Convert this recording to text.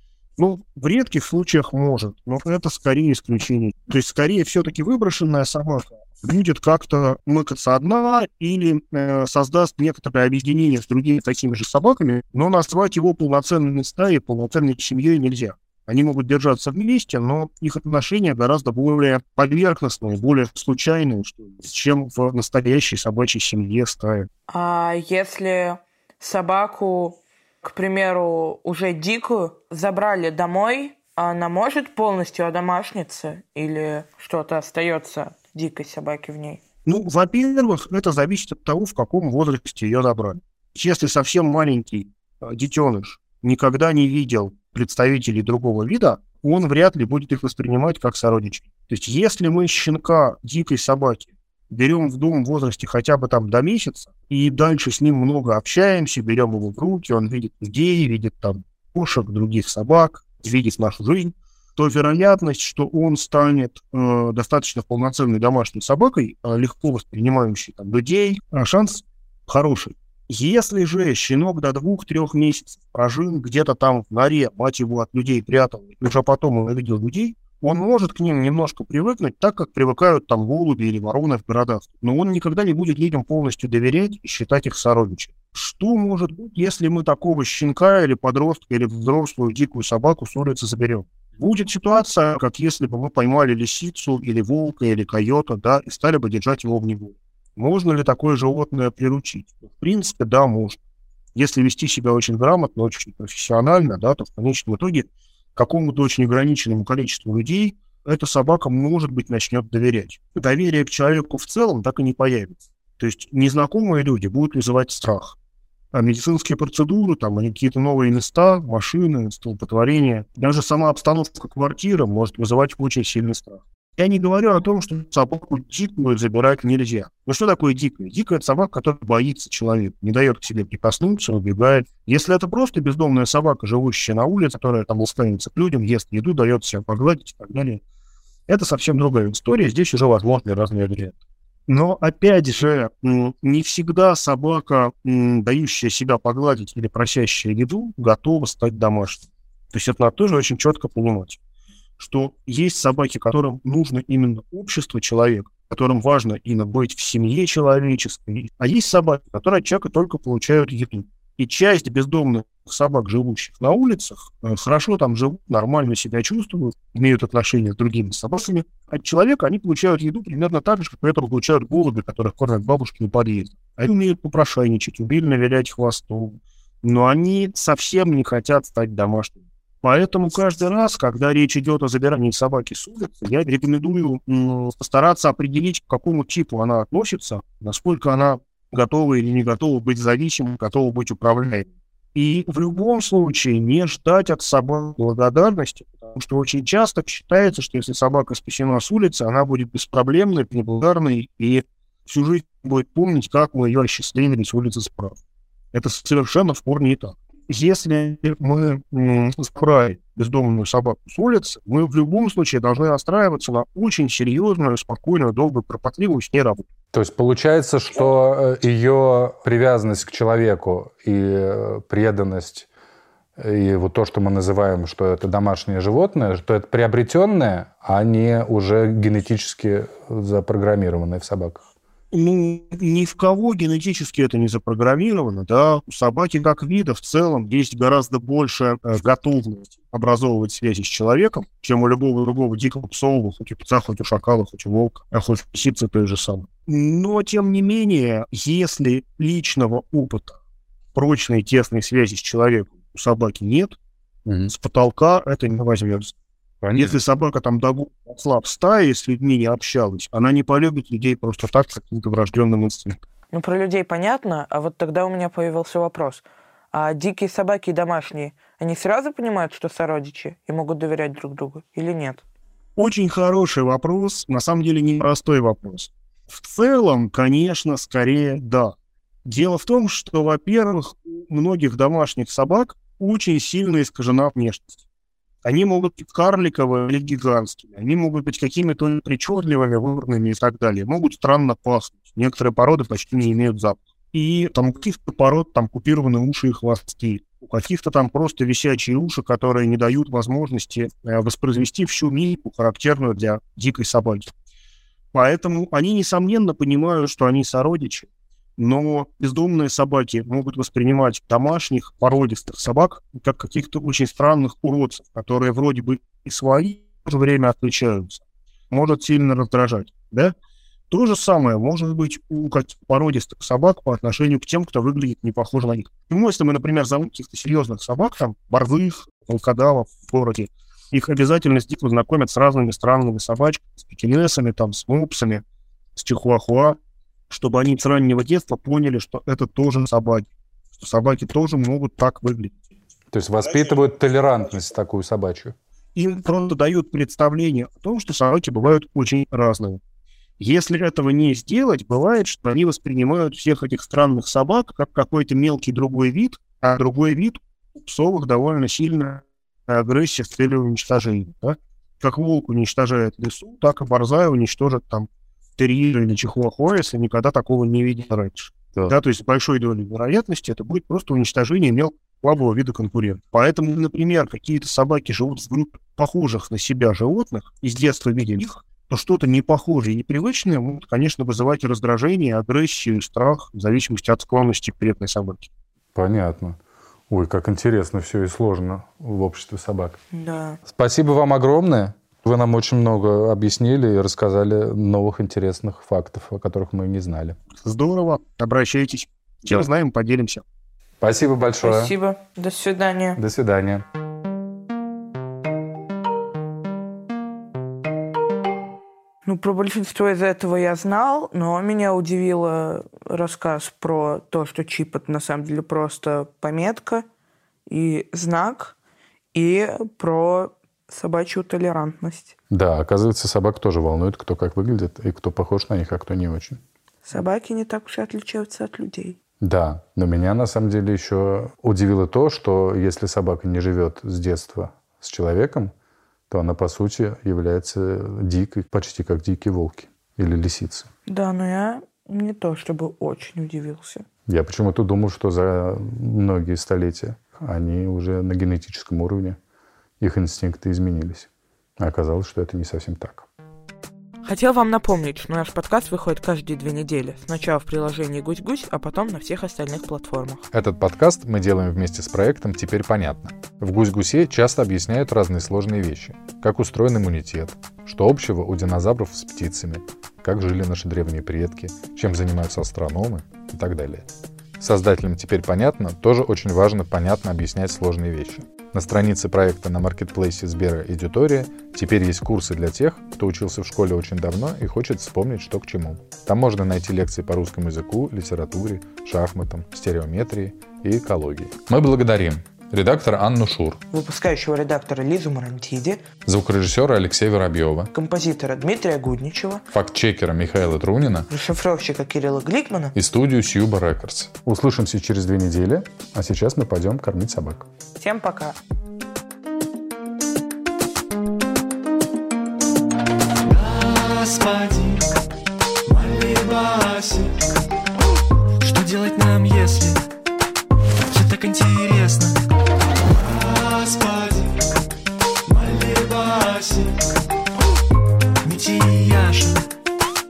ну, в редких случаях может, но это скорее исключение. То есть, скорее, все-таки выброшенная собака будет как-то мыкаться одна или э, создаст некоторое объединение с другими такими же собаками, но назвать его полноценной стаей, полноценной семьей нельзя. Они могут держаться вместе, но их отношения гораздо более поверхностные, более случайные, чем в настоящей собачьей семье стае. А если собаку к примеру, уже дикую забрали домой, она может полностью одомашниться или что-то остается дикой собаки в ней? Ну, во-первых, это зависит от того, в каком возрасте ее забрали. Если совсем маленький э, детеныш никогда не видел представителей другого вида, он вряд ли будет их воспринимать как сородичей. То есть если мы щенка дикой собаки берем в дом в возрасте хотя бы там до месяца, и дальше с ним много общаемся, берем его в руки, он видит людей, видит там кошек, других собак, видит нашу жизнь, то вероятность, что он станет э, достаточно полноценной домашней собакой, э, легко воспринимающей там, людей, э, шанс хороший. Если же щенок до двух-трех месяцев прожил где-то там в норе, мать его от людей прятал, и уже потом он увидел людей, он может к ним немножко привыкнуть, так как привыкают там голуби или вороны в городах. Но он никогда не будет людям полностью доверять и считать их сородичами. Что может быть, если мы такого щенка или подростка или взрослую дикую собаку с улицы заберем? Будет ситуация, как если бы мы поймали лисицу или волка или койота, да, и стали бы держать его в неволе. Можно ли такое животное приручить? В принципе, да, можно. Если вести себя очень грамотно, очень профессионально, да, то в конечном итоге какому-то очень ограниченному количеству людей эта собака, может быть, начнет доверять. Доверие к человеку в целом так и не появится. То есть незнакомые люди будут вызывать страх. А медицинские процедуры, там, они какие-то новые места, машины, столпотворения, даже сама обстановка квартиры может вызывать очень сильный страх. Я не говорю о том, что собаку дикую забирать нельзя. Но что такое дикая? Дикая — это собака, которая боится человека, не дает к себе прикоснуться, убегает. Если это просто бездомная собака, живущая на улице, которая там ласкается к людям, ест еду, дает себя погладить и так далее, это совсем другая история. Здесь уже возможны разные варианты. Но, опять же, не всегда собака, дающая себя погладить или просящая еду, готова стать домашней. То есть это надо тоже очень четко понимать что есть собаки, которым нужно именно общество человека, которым важно именно быть в семье человеческой, а есть собаки, которые от человека только получают еду. И часть бездомных собак, живущих на улицах, э, хорошо там живут, нормально себя чувствуют, имеют отношения с другими собаками. От человека они получают еду примерно так же, как при этом получают голуби, которых кормят бабушки на подъезде. Они умеют попрошайничать, умели вилять хвостом, но они совсем не хотят стать домашними. Поэтому каждый раз, когда речь идет о забирании собаки с улицы, я рекомендую постараться определить, к какому типу она относится, насколько она готова или не готова быть зависимой, готова быть управляемой. И в любом случае не ждать от собак благодарности, потому что очень часто считается, что если собака спасена с улицы, она будет беспроблемной, неблагодарной и всю жизнь будет помнить, как мы ее осчастливили с улицы справа. Это совершенно в корне не так. Если мы забрали бездомную собаку с улицы, мы в любом случае должны настраиваться на очень серьезную, спокойную, долгую, кропотливую с работу. То есть получается, что э, ее привязанность к человеку и э, преданность и вот то, что мы называем, что это домашнее животное, что это приобретенное, а не уже генетически запрограммированное в собаках. Ну, ни в кого генетически это не запрограммировано, да. У собаки как вида в целом есть гораздо больше э, готовности образовывать связи с человеком, чем у любого другого дикого псового, хоть у пса, хоть у шакала, хоть у волка, а хоть у лисицы той же самой. Но, тем не менее, если личного опыта прочной тесной связи с человеком у собаки нет, с потолка это не возьмется. Если собака там давно росла в стае, с людьми не общалась, она не полюбит людей просто так, с каким-то врожденным инстинктом. Ну, про людей понятно, а вот тогда у меня появился вопрос. А дикие собаки и домашние, они сразу понимают, что сородичи и могут доверять друг другу или нет? Очень хороший вопрос, на самом деле непростой вопрос. В целом, конечно, скорее да. Дело в том, что, во-первых, у многих домашних собак очень сильно искажена внешность. Они могут быть карликовые или гигантскими, они могут быть какими-то причудливыми, выборными и так далее, могут странно пахнуть. Некоторые породы почти не имеют запаха. И там у каких-то пород там купированы уши и хвосты, у каких-то там просто висячие уши, которые не дают возможности э, воспроизвести всю мимику, характерную для дикой собаки. Поэтому они, несомненно, понимают, что они сородичи, но бездомные собаки могут воспринимать домашних породистых собак как каких-то очень странных уродцев, которые вроде бы и свои, в то же время отличаются. Может сильно раздражать, да? То же самое может быть у породистых собак по отношению к тем, кто выглядит не похоже на них. Ну, если мы, например, зовем каких-то серьезных собак, там, борзых, волкодавов в городе, их обязательно с детства знакомят с разными странными собачками, с пекинесами, там, с мопсами, с чихуахуа, чтобы они с раннего детства поняли, что это тоже собаки, что собаки тоже могут так выглядеть. То есть воспитывают толерантность такую собачью. Им просто дают представление о том, что собаки бывают очень разные. Если этого не сделать, бывает, что они воспринимают всех этих странных собак как какой-то мелкий другой вид, а другой вид у псовых довольно сильная агрессия с целью уничтожения. Да? Как волк уничтожает лесу, так и борзая уничтожит там терьера или чихуахуа, если никогда такого не видел раньше. Да. Да, то есть с большой долей вероятности это будет просто уничтожение мелкого слабого вида конкурента. Поэтому, например, какие-то собаки живут в группе похожих на себя животных, и с детства видели их, то что-то не похожее и непривычное может, конечно, вызывать раздражение, агрессию, страх, в зависимости от склонности к конкретной собаке. Понятно. Ой, как интересно все и сложно в обществе собак. Да. Спасибо вам огромное. Вы нам очень много объяснили и рассказали новых интересных фактов, о которых мы не знали. Здорово, обращайтесь. Чем Да. знаем, поделимся. Спасибо большое. Спасибо. До свидания. До свидания. Ну, про большинство из этого я знал, но меня удивило рассказ про то, что чип это на самом деле просто пометка и знак, и про собачью толерантность. Да, оказывается, собак тоже волнует, кто как выглядит и кто похож на них, а кто не очень. Собаки не так уж и отличаются от людей. Да, но меня на самом деле еще удивило то, что если собака не живет с детства с человеком, то она, по сути, является дикой, почти как дикие волки или лисицы. Да, но я не то чтобы очень удивился. Я почему-то думал, что за многие столетия они уже на генетическом уровне, их инстинкты изменились. А оказалось, что это не совсем так. Хотел вам напомнить, что наш подкаст выходит каждые две недели. Сначала в приложении «Гусь-Гусь», а потом на всех остальных платформах. Этот подкаст мы делаем вместе с проектом «Теперь понятно». В «Гусь-Гусе» часто объясняют разные сложные вещи. Как устроен иммунитет, что общего у динозавров с птицами, как жили наши древние предки, чем занимаются астрономы и так далее. Создателям «Теперь понятно» тоже очень важно понятно объяснять сложные вещи. На странице проекта на маркетплейсе Сбера Эдитория теперь есть курсы для тех, кто учился в школе очень давно и хочет вспомнить, что к чему. Там можно найти лекции по русскому языку, литературе, шахматам, стереометрии и экологии. Мы благодарим редактора Анну Шур, выпускающего редактора Лизу Марантиди, звукорежиссера Алексея Воробьева, композитора Дмитрия Гудничева, фактчекера Михаила Трунина расшифровщика Кирилла Гликмана. и студию Сьюба Рекордс. Услышимся через две недели, а сейчас мы пойдем кормить собак. Всем пока. Господин Малибасик Что делать нам, если Все так интересно нашим